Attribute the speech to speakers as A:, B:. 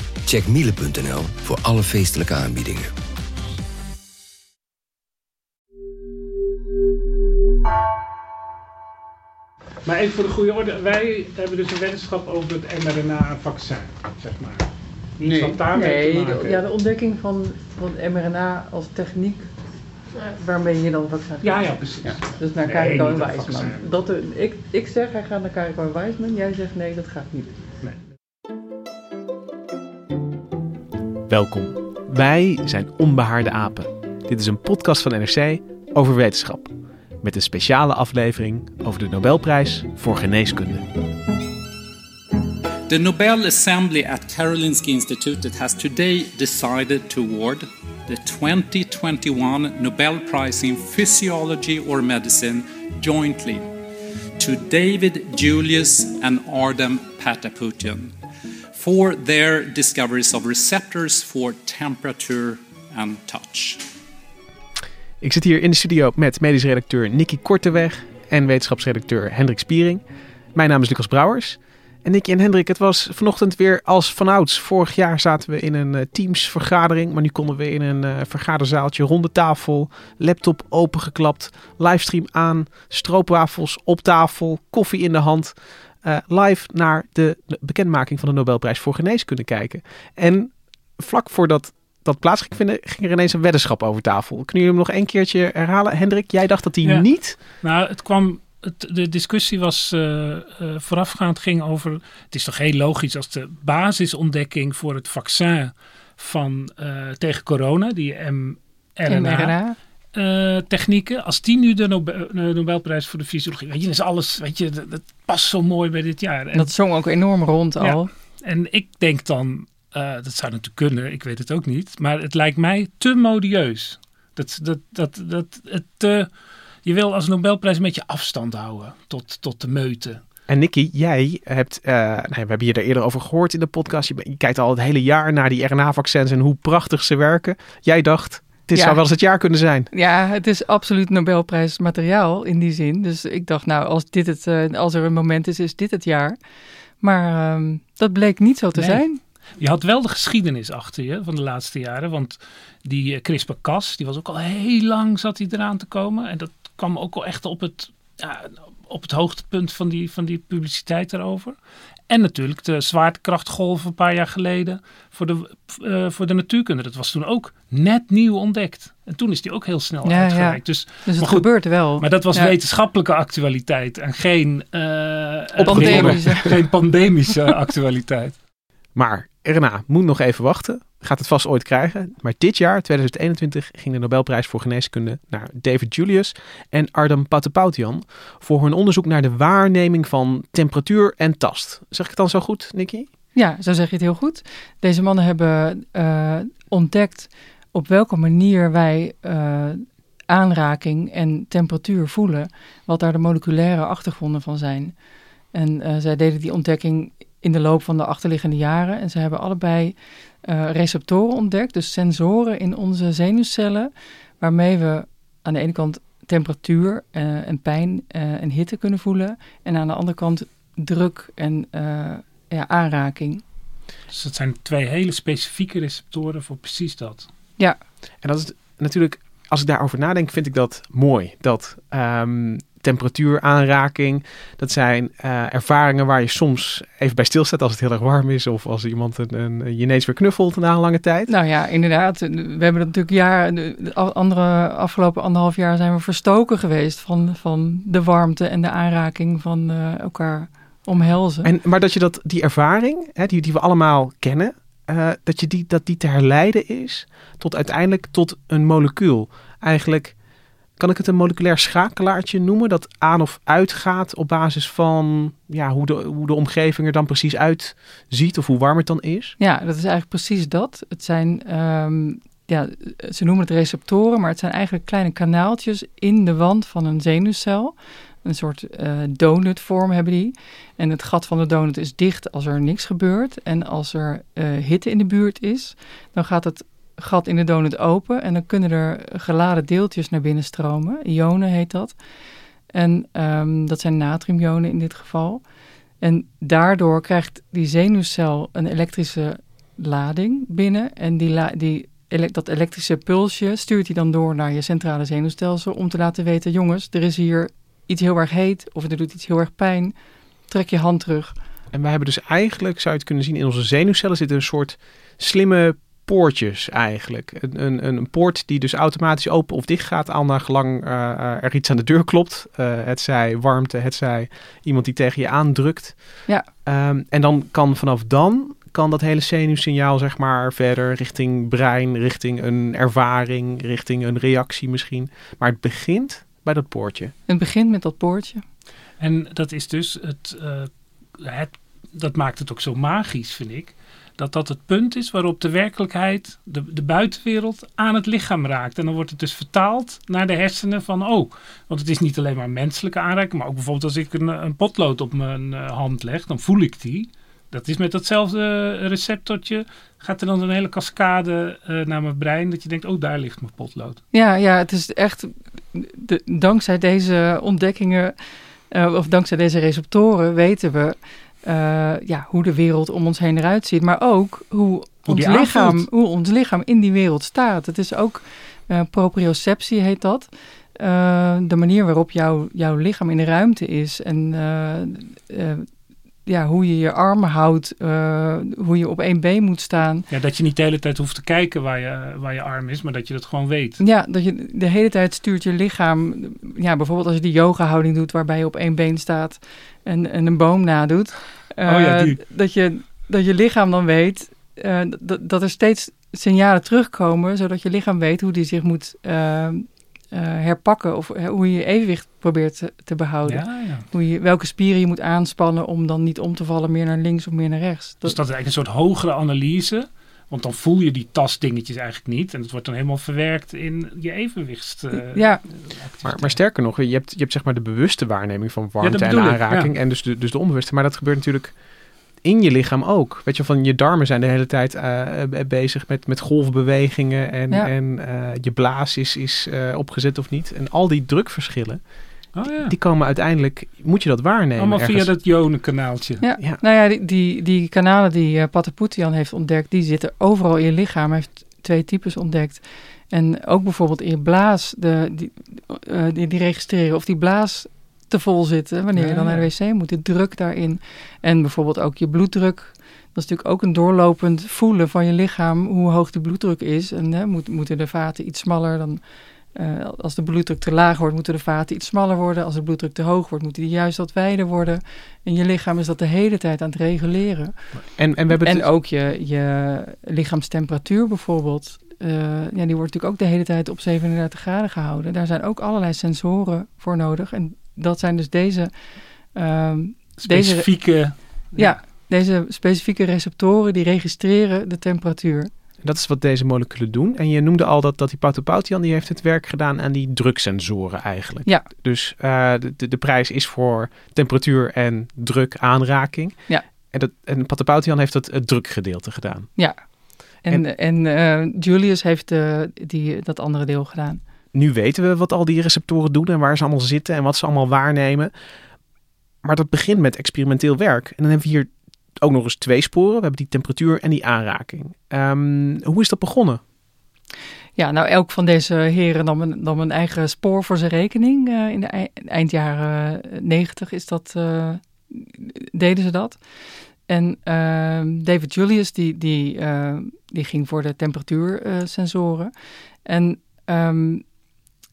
A: Check miele.nl voor alle feestelijke aanbiedingen.
B: Maar even voor de goede orde, wij hebben dus een wetenschap over het mRNA-vaccin, zeg maar.
C: Nee.
B: daarmee
D: Nee,
B: te
D: de,
B: maken
D: ja, de ontdekking van, van mRNA als techniek waarmee je dan vaccin
B: Ja, ja, precies.
C: Ja.
D: Dus naar
B: Nee,
D: Kariko en
B: dat
D: Wijsman. Dat er, ik, ik zeg hij gaat naar Kariko en Wijsman, jij zegt nee, dat gaat niet.
B: Nee.
E: Welkom. Wij zijn Onbehaarde Apen. Dit is een podcast van NRC over wetenschap. Met een speciale aflevering over de Nobelprijs voor geneeskunde.
F: The Nobel Assembly at Karolinska Institutet has today decided to award the 2021 Nobel Prize in Physiology or Medicine jointly to David Julius and Ardem Pataputian for their discoveries of receptors for temperature and touch.
E: Ik zit hier in de studio met medisch redacteur Nicky Korteweg en wetenschapsredacteur Hendrik Spiering. Mijn naam is Lucas Brouwers. En Nicky en Hendrik, het was vanochtend weer als vanouds. Vorig jaar zaten we in een eh, Teams-vergadering, maar nu konden we in een eh, vergaderzaaltje, ronde tafel, laptop opengeklapt, livestream aan, stroopwafels op tafel, koffie in de hand, eh, live naar de bekendmaking van de Nobelprijs voor geneeskunde kijken. En vlak voordat dat plaats ging vinden, ging er ineens een weddenschap over tafel. Kunnen jullie hem nog een keertje herhalen? Hendrik, jij dacht dat hij
B: Ja.
E: niet...
B: Nou, het kwam. Het, de discussie was eh, eh, voorafgaand ging over. Het is toch heel logisch als de basisontdekking voor het vaccin van eh, tegen corona, die mRNA.
D: mRNA.
B: eh, technieken, als die nu de Nobe- Nobelprijs voor de fysiologie, weet je, dat is alles, weet je, dat, dat past zo mooi bij dit jaar. En,
D: dat zong ook enorm rond
B: Ja.
D: al.
B: en ik denk dan, eh, dat zou natuurlijk kunnen, ik weet het ook niet, maar het lijkt mij te modieus. Dat, dat, dat, dat, het te, je wil als Nobelprijs een beetje afstand houden tot, tot de meute.
E: En Nicky, jij hebt... eh, nou, we hebben je er eerder over gehoord in de podcast. Je, kijkt al het hele jaar naar die RNA-vaccins en hoe prachtig ze werken. Jij dacht, dit
D: Ja.
E: zou wel eens het jaar kunnen zijn.
D: Ja, het is absoluut Nobelprijsmateriaal in die zin. Dus ik dacht, nou, als, dit het, eh, als er een moment is, is dit het jaar. Maar ehm, dat bleek niet zo te
B: Nee.
D: zijn.
B: Je had wel de geschiedenis achter je van de laatste jaren, want die eh, CRISPR-Cas, die was ook al heel lang zat hij eraan te komen. En dat kwam ook al echt op het, ja, op het hoogtepunt van die, van die publiciteit erover. En natuurlijk de zwaartekrachtgolf een paar jaar geleden voor de, eh, voor de natuurkunde. Dat was toen ook net nieuw ontdekt. En toen is die ook heel snel
D: Ja,
B: uitgereikt. Dus,
D: Dus het
B: Maar goed,
D: gebeurt wel.
B: maar dat was
D: Ja.
B: wetenschappelijke actualiteit en geen, eh,
D: Pandemische.
B: geen pandemische actualiteit.
E: Maar RNA moet nog even wachten. Gaat het vast ooit krijgen. Maar dit jaar, 2021, ging de Nobelprijs voor geneeskunde naar David Julius en Ardem Patapoutian voor hun onderzoek naar de waarneming van temperatuur en tast. Zeg ik het dan zo goed, Nicky?
D: Ja, zo zeg je het heel goed. Deze mannen hebben eh, ontdekt op welke manier wij eh, aanraking en temperatuur voelen, wat daar de moleculaire achtergronden van zijn. En eh, zij deden die ontdekking in de loop van de achterliggende jaren. En ze hebben allebei eh, receptoren ontdekt, dus sensoren in onze zenuwcellen, waarmee we aan de ene kant temperatuur eh, en pijn eh, en hitte kunnen voelen. En aan de andere kant druk en eh, ja, aanraking.
B: Dus dat zijn twee hele specifieke receptoren voor precies dat.
E: En dat is natuurlijk, als ik daarover nadenk, vind ik dat mooi. Dat ehm, temperatuur, aanraking, dat zijn eh, ervaringen waar je soms even bij stilstaat als het heel erg warm is. Of als iemand een, een, je ineens weer knuffelt na een lange tijd.
D: Nou ja, inderdaad. We hebben dat natuurlijk jaar, de de andere afgelopen anderhalf jaar zijn we verstoken geweest van, van de warmte en de aanraking van eh, elkaar omhelzen.
E: En, maar dat je dat, die ervaring, hè, die, die we allemaal kennen, eh, dat, je die, dat die te herleiden is tot uiteindelijk tot een molecuul. Eigenlijk kan ik het een moleculair schakelaartje noemen dat aan of uitgaat op basis van ja, hoe, de, hoe de omgeving er dan precies uitziet of hoe warm het dan is.
D: Ja, dat is eigenlijk precies dat. Het zijn ehm, ja, ze noemen het receptoren, maar het zijn eigenlijk kleine kanaaltjes in de wand van een zenuwcel. Een soort uh, donutvorm hebben die. En het gat van de donut is dicht als er niks gebeurt. En als er uh, hitte in de buurt is, dan gaat het gat in de donut open. En dan kunnen er geladen deeltjes naar binnen stromen. Ionen heet dat. En um, dat zijn natriumionen in dit geval. En daardoor krijgt die zenuwcel een elektrische lading binnen. En die, la die dat elektrische pulsje stuurt hij dan door naar je centrale zenuwstelsel om te laten weten: jongens, er is hier iets heel erg heet of er doet iets heel erg pijn. Trek je hand terug.
E: En wij hebben dus eigenlijk, zou je het kunnen zien, in onze zenuwcellen zitten een soort slimme poortjes eigenlijk. Een, een, een poort die dus automatisch open of dicht gaat al naar gelang uh, er iets aan de deur klopt. Uh, het zij warmte, het zij iemand die tegen je aandrukt.
D: Ja.
E: Um, en dan kan vanaf dan kan dat hele zenuwsignaal zeg maar verder richting brein, richting een ervaring, richting een reactie misschien. Maar het begint bij dat poortje.
D: Het begint met dat poortje.
B: En dat is dus het, uh, het dat maakt het ook zo magisch, vind ik. Dat dat het punt is waarop de werkelijkheid, de, de buitenwereld, aan het lichaam raakt. En dan wordt het dus vertaald naar de hersenen van, oh, want het is niet alleen maar menselijke aanraking, maar ook bijvoorbeeld als ik een, een potlood op mijn uh, hand leg, dan voel ik die. Dat is met datzelfde receptortje. Gaat er dan een hele cascade uh, naar mijn brein. Dat je denkt, oh, daar ligt mijn potlood.
D: Ja, ja het is echt. De, dankzij deze ontdekkingen. Uh, of dankzij deze receptoren weten we. Uh, ja, hoe de wereld om ons heen eruit ziet. Maar ook hoe, hoe ons, lichaam, hoe ons lichaam in die wereld staat. Het is ook proprioceptie heet dat. de manier waarop jouw jouw lichaam in de ruimte is. En ja, hoe je je armen houdt, uh, hoe je op één been moet staan.
B: Ja, dat je niet de hele tijd hoeft te kijken waar je, waar je arm is, maar dat je dat gewoon weet.
D: Ja, dat je de hele tijd stuurt je lichaam. Ja, bijvoorbeeld als je die yoga houding doet waarbij je op één been staat en, en een boom nadoet.
B: Uh, oh ja, die.
D: Dat je, dat je lichaam dan weet uh, dat, dat er steeds signalen terugkomen, zodat je lichaam weet hoe die zich moet herpakken of uh, hoe je je evenwicht probeert te, te behouden.
B: Ja, ja.
D: Hoe je, welke spieren je moet aanspannen om dan niet om te vallen meer naar links of meer naar rechts.
B: Dat, dus dat is eigenlijk een soort hogere analyse. Want dan voel je die tastdingetjes eigenlijk niet. En het wordt dan helemaal verwerkt in je evenwicht. Uh,
D: ja.
E: Maar, maar, sterker nog, je hebt, je hebt zeg maar de bewuste waarneming van warmte en aanraking.
B: Ik,
E: en dus de, dus de onbewuste. Maar dat gebeurt natuurlijk in je lichaam ook. Weet je, van je darmen zijn de hele tijd uh, bezig met, met golfbewegingen en,
D: ja.
E: en uh, je blaas is, is uh, opgezet of niet. En al die drukverschillen,
B: oh, ja.
E: die komen uiteindelijk, moet je dat waarnemen.
B: Allemaal
E: ergens.
B: via dat ionenkanaaltje.
D: Ja. ja. Nou ja, die, die, die kanalen die uh, Patapoutian heeft ontdekt, die zitten overal in je lichaam. Hij heeft twee types ontdekt. En ook bijvoorbeeld in je blaas, de, die, die, die registreren of die blaas te vol zitten wanneer ja, je dan naar de wc moet. De druk daarin. En bijvoorbeeld ook je bloeddruk. Dat is natuurlijk ook een doorlopend voelen van je lichaam hoe hoog de bloeddruk is. En hè, moet, moeten de vaten iets smaller dan. Uh, als de bloeddruk te laag wordt, moeten de vaten iets smaller worden. Als de bloeddruk te hoog wordt, moeten die juist wat wijder worden. En je lichaam is dat de hele tijd aan het reguleren.
E: En, en, we hebben
D: en ook je, je lichaamstemperatuur bijvoorbeeld. Uh, ja, die wordt natuurlijk ook de hele tijd op 37 graden gehouden. Daar zijn ook allerlei sensoren voor nodig. En dat zijn dus deze... Um,
B: specifieke...
D: Deze, ja, deze specifieke receptoren die registreren de temperatuur.
E: Dat is wat deze moleculen doen. En je noemde al dat, dat die Patopautian die heeft het werk gedaan aan die druksensoren eigenlijk.
D: Ja.
E: Dus uh, de, de prijs is voor temperatuur en druk aanraking.
D: Ja.
E: En, dat, en heeft het, het drukgedeelte gedaan.
D: Ja. En, en, en uh, Julius heeft uh, die, dat andere deel gedaan
E: nu weten we wat al die receptoren doen en waar ze allemaal zitten en wat ze allemaal waarnemen. Maar dat begint met experimenteel werk. En dan hebben we hier ook nog eens twee sporen. We hebben die temperatuur en die aanraking. Um, hoe is dat begonnen?
D: Ja, nou elk van deze heren nam een, nam een eigen spoor voor zijn rekening. Uh, in de eind jaren negentig is dat, uh, deden ze dat. En uh, David Julius die, die, die ging voor de temperatuursensoren. en um,